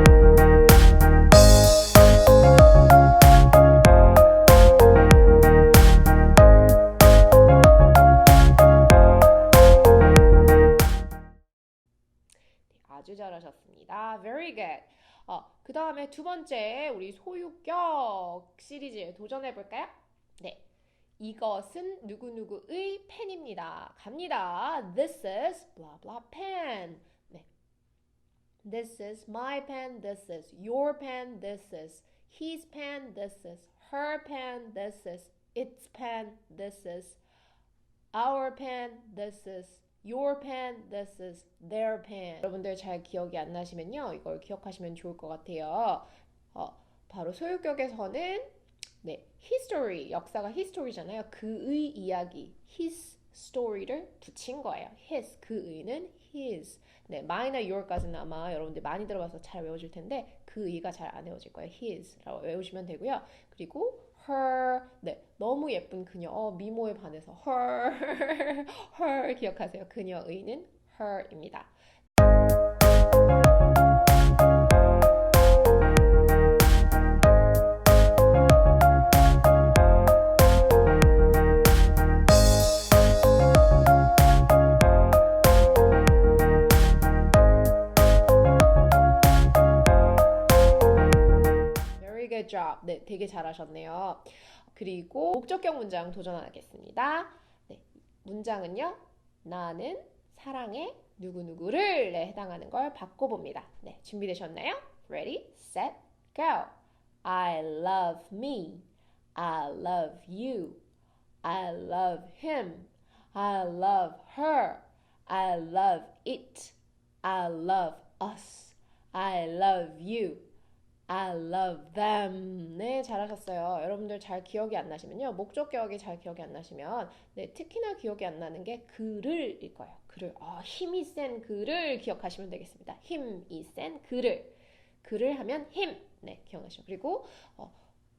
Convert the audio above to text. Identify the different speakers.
Speaker 1: Very good. 어, 그 다음에 두 번째 우리 소유격 시리즈 도전해 볼까요? 네. 이것은 누구누구의 펜입니다. 갑니다. This is blah blah pen. 네. This is my pen. This is your pen. This is his pen. This is her pen. This is its pen. This is our pen. This is your pen, this is their pen. 여러분들 잘 기억이 안 나시면요. 이걸 기억하시면 좋을 것 같아요. 어, 바로 소유격에서는 네, history, 역사가 history잖아요. 그의 이야기, his story를 붙인 거예요. his, 그의는 his. 네, my나 your까지는 아마 여러분들 많이 들어봐서 잘 외워질 텐데 그의가 잘 안 외워질 거예요. his라고 외우시면 되고요. 그리고 her, 네, 너무 예쁜 그녀, 어, 미모에 반해서 her, her 기억하세요. 그녀의는 her입니다. 되게 잘하셨네요. 그리고 목적격 문장 도전하겠습니다. 네, 문장은요. 나는 사랑해 누구누구를 네, 해당하는 걸 바꿔봅니다. 네, 준비되셨나요? Ready, set, go. I love me. I love you. I love him. I love her. I love it. I love us. I love you. I love them. 네, 잘하셨어요. 여러분들 잘 기억이 안 나시면요. 목적격이 잘 기억이 안 나시면, 네, 특히나 기억이 안 나는 게 그를일 거예요. 그를. 아, 힘이 센 그를 기억하시면 되겠습니다. 힘이 센 그를. 그를 하면 힘. 네, 기억나시죠? 그리고, 어,